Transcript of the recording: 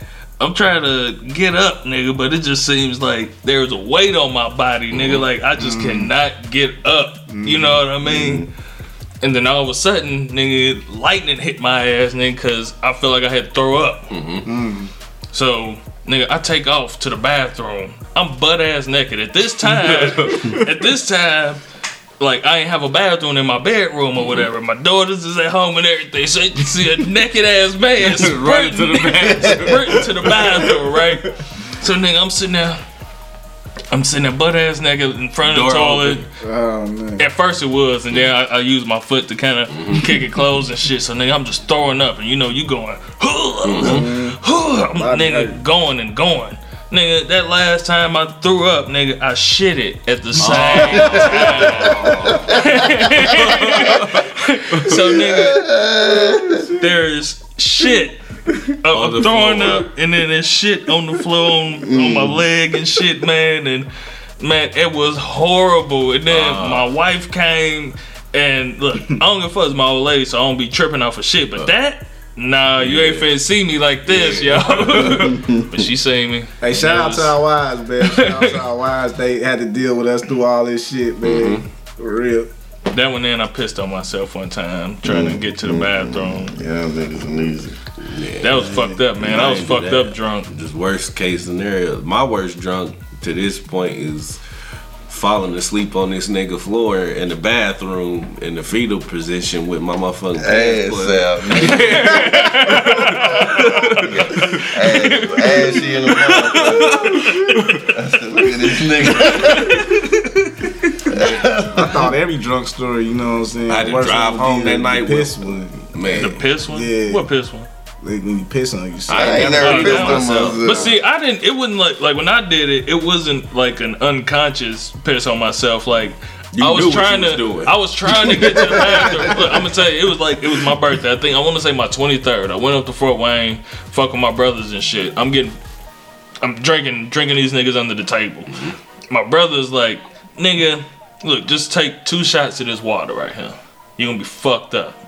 I'm trying to get up, nigga, but it just seems like there's a weight on my body, nigga. Mm-hmm. Like I just mm-hmm. cannot get up. You mm-hmm. know what I mean? And then all of a sudden, nigga, lightning hit my ass, nigga, cause I feel like I had to throw up. So, nigga, I take off to the bathroom. I'm butt ass naked. At this time, at this time, like I ain't have a bathroom in my bedroom or whatever. My daughters is at home and everything. So you see a naked ass man Right to the bathroom. Sprinting to the bathroom, right? So nigga, I'm sitting there. I'm sitting there butt ass naked in front of the toilet. Oh man. At first it was, and then I, I used my foot to kind of mm-hmm. kick it closed and shit. So nigga, I'm just throwing up, and you know you going, I'm nigga going and going. Nigga, that last time I threw up, nigga, I shit it at the same time. so nigga, there's shit. Uh, I'm throwing floor. up, and then there's shit on the floor on, on my leg and shit, man. And man, it was horrible. And then my wife came, and look, I don't give a fuck, it's my old lady, so I don't be tripping off of shit. But that, nah, you ain't finna see me like this, yo. but she seen me. Hey, shout It out to our wives, man. Shout out to our wives. They had to deal with us through all this shit, man. Mm-hmm. For real. That one then I pissed on myself one time trying to get to the mm-hmm. bathroom. Yeah, niggas are easy. Yeah, That was fucked up, man. I was fucked that. up drunk. This worst case scenario. My worst drunk to this point is falling asleep on this nigga floor in the bathroom in the fetal position with my motherfucking Ass pants out. ass, ashy in the motherfucker. Said, look at this nigga. I thought every drunk story, you know what I'm saying? I had to drive home that night Piss with- one. Man, The piss one? Yeah. What piss one? Like when you piss on yourself. I ain't never Oh, pissed on myself. But see, I didn't. It wasn't like like when I did it. It wasn't like an unconscious piss on myself. Like You I was knew what trying you to. was doing. I was trying to get to the bathroom. Look, I'm gonna tell you, it was like it was my birthday. I think I want to say my 23rd. I went up to Fort Wayne, fuck with my brothers and shit. I'm getting, I'm drinking, drinking these niggas under the table. Mm-hmm. My brother's like, nigga, look, just take two shots of this water right here. You gonna be fucked up.